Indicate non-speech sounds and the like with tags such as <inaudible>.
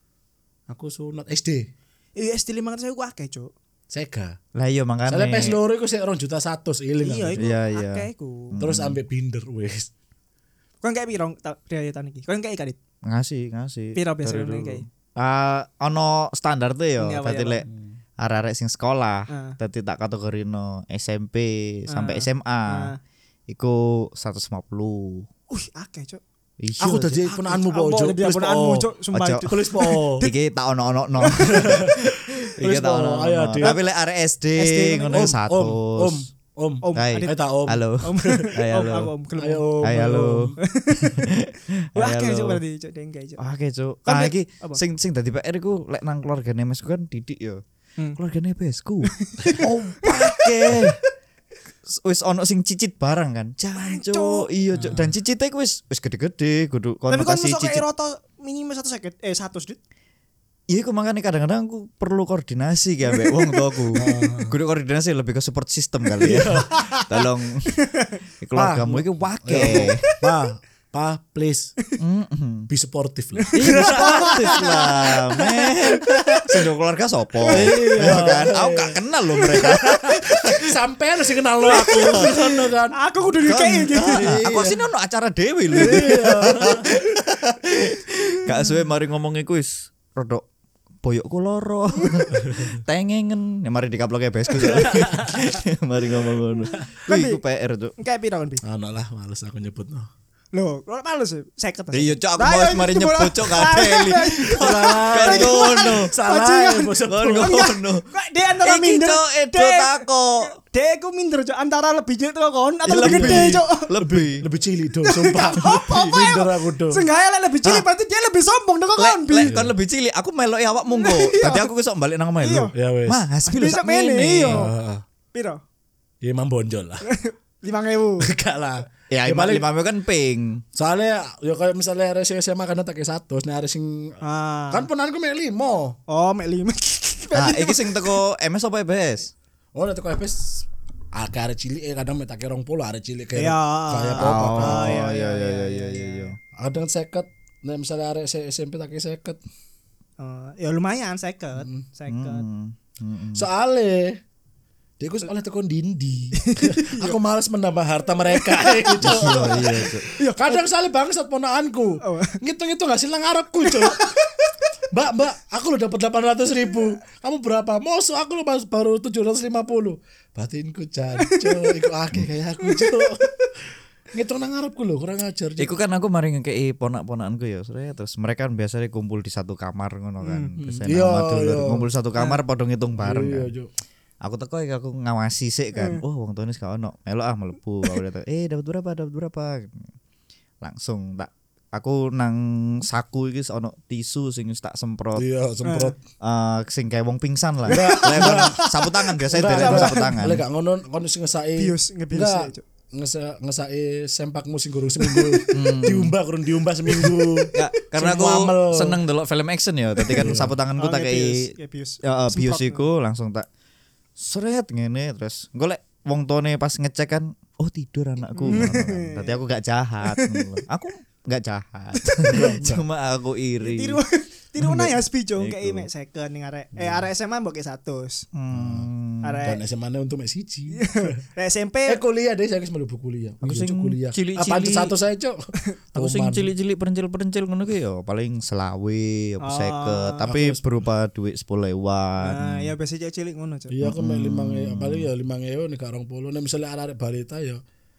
Aku sunat SD. iya SD 500 ku akeh cuk Sega. Lah iya makanya. Soalnya PS loro iku sik 2 juta 100 iling. iya aku. iku Iya, iya. akeh iku Terus ambek binder wis. <laughs> kau kayak piro ta- biaya tahun iki kau kayak kadit ngasih ngasih Piro biasanya Dari lu dulu. kayak? Ah, ono standar tuh yo Iya, apa, tadi iya, lek arek-arek sing sekolah Ah. tadi tak kategorino SMP sampai SMA Ah. iku 150 uh akeh cuk Iya, Cuk. Aku oh, tadi punaanmu po, Ampun, Cuk. dia Please, punaanmu, Po. Cuk. Sumpah, Ojo. Cuk. Tulis po. <laughs> iki tak ono ono no iki Terus, tak Om, ono ayo, ono Dik. tapi lek arek SD SD, ngono Om, satu Om, Om, Om. Om, Hai. <laughs> Adit. Ayo tak Om. <laughs> halo om Hai, <laughs> om halo. aku om gelem Ayo, om. Om. <laughs> Hai, halo Hai, Wah, akeh halo. cuk berarti cuk dengke cuk Oke, Cuk. Kan Ah lek- iki apa? sing sing dadi PR iku lek nang keluargane mesku kan Didik ya. Hmm. Keluargane <laughs> besku. Ompake. Wis ono sing cicit barang kan. Jancu. Cuk. Iya, Cuk. Dan cicite ku wis wis gede-gede, kudu tapi kan konotasi masuk ke cicit. eroto minimal satu sakit eh satu dit Iya, ku makane kadang-kadang aku perlu koordinasi ki ambek wong <laughs> tuaku. Ah. Kudu koordinasi lebih ke support system kali ya. Tolong keluargamu iki wake. Eh. Pa, pa, please Mm-mm. be supportive <laughs> lah. Iya sportif lah men Sendok keluarga sopo Iya kan Aku gak kenal loh mereka Sampai harus kenal lo aku. <laughs> Ngono kan. Iya. aku kudu dikei gitu Ah, Aku sini ono acara dewi lho Iya. Gak suwe mari ngomong iku wis Rodok boyokku loro tengengen ya mari dikaplok besku mari ngomong ngono kuwi iku PR tuh kayak piro kan bi Ana lah males aku nyebut no. lo lo malu sih sakit iya cok aku mau mari gitu, nyebut cok kateli iya, kan ngono Salah, bos. kan ngono iya. dia antara iki minder cok edo Dek, takok dek aku minder cok antara lebih jelek tuh kon atau Iya, lebih gede cok lebih Lebih cilik do, <laughs> sumpah. Ya apa apa Minder aku do. Seenggaknya lah lebih cilik berarti dia lebih sombong dong Ah. Lek, kon bi lek kon lebih cilik aku melok awak munggo <laughs> tadi aku kesok balik nang omah lho Iya, wes. mah hasbi lho Bisa sak Ah. ngene. mene, iya. Heeh. piro <laughs> Ya emang bonjol lah. <laughs> lima ribu Enggak lah. ya Ya, imam paling- imamnya kan <laughs> pink Soalnya ya kayak misalnya arek sing SMA kan tak satu, nek arek sing ah kan punanku mek 5. oh mek lima <laughs> nah Ah, iki sing teko MS apa EBS Oh, nek teko FPS akeh arek cilik eh, kadang mek tak kira 20 arek cilik kayak Iya. kayak apa oh iya iya iya iya iya iya Kadang 50 nek misalnya arek se- SMP tak kira 50. Eh, ya lumayan seket Hmm. seket Soale dia gue oleh tekun dindi. Aku males menambah harta mereka. eh, gitu. Iya, kadang soalnya bangsat ponaanku. Ngitung-ngitung hasil nang arepku, Cuk. Mbak, mbak, aku lo dapat 800 ribu. Kamu berapa? Moso aku lo baru- baru 750. Batinku jancu, iku akeh kayak aku, Cuk. Ngitung nang arepku lo, kurang ajar, Cuk. Iku kan aku mari ngekei ponak-ponakanku ya, sore terus mereka kan biasanya kumpul di satu kamar ngono kan. Biasanya Iya, nama dulur, iya. kumpul satu kamar padha ngitung bareng kan. Iya, Cuk. aku teko iki aku ngawasi sik Hmm. kan oh wong tuane gak ono melo ah mlebu aku udah tau, eh dapat berapa dapat berapa langsung tak aku nang saku iki ono tisu sing wis tak semprot Iya, semprot. eh sing kayak wong pingsan lah lewat sapu tangan biasanya Enggak, dilewat enggak. sapu tangan Oleh gak ngono kon sing ngesaki. Bius, ngebius Enggak. ya, Cuk. Ngesa- ngesaki sempakmu sing gorong seminggu. <laughs> diumbah kurang diumbah seminggu. Hmm. Enggak, karena Sing aku Iya. muamel. seneng delok film action ya tadi kan sapu tanganku tak kei Oh, bius ya bius Semprot. iku langsung tak seret ngene terus golek wong tuane pas ngecek kan oh tidur anakku ngono kan. Dadi aku gak jahat ngono. aku <laughs> gak jahat cuma aku iri tiru <laughs> tiru nah ya spi Iku. cok kayak mek second ning arek eh arek SMA mbok kayak satu Hmm. Dan arek SMA untuk mek Iya. siji. arek SMP <laughs> Eh kuliah deh saya mau buku kuliah. Aku Iya, sing Cuk, kuliah. cilik-cilik. Apaan tuh satu saya, Cuk? <laughs> aku sing Roman. cilik-cilik perencil-perencil ngono ki yo paling selawe apa Ah. seket tapi berupa duit 10 nah ewan ya biasa cek cilik ngono cok Iya aku mek Hmm. 5 paling ya 5.000 nek gak 20. Nek misalnya arek balita ya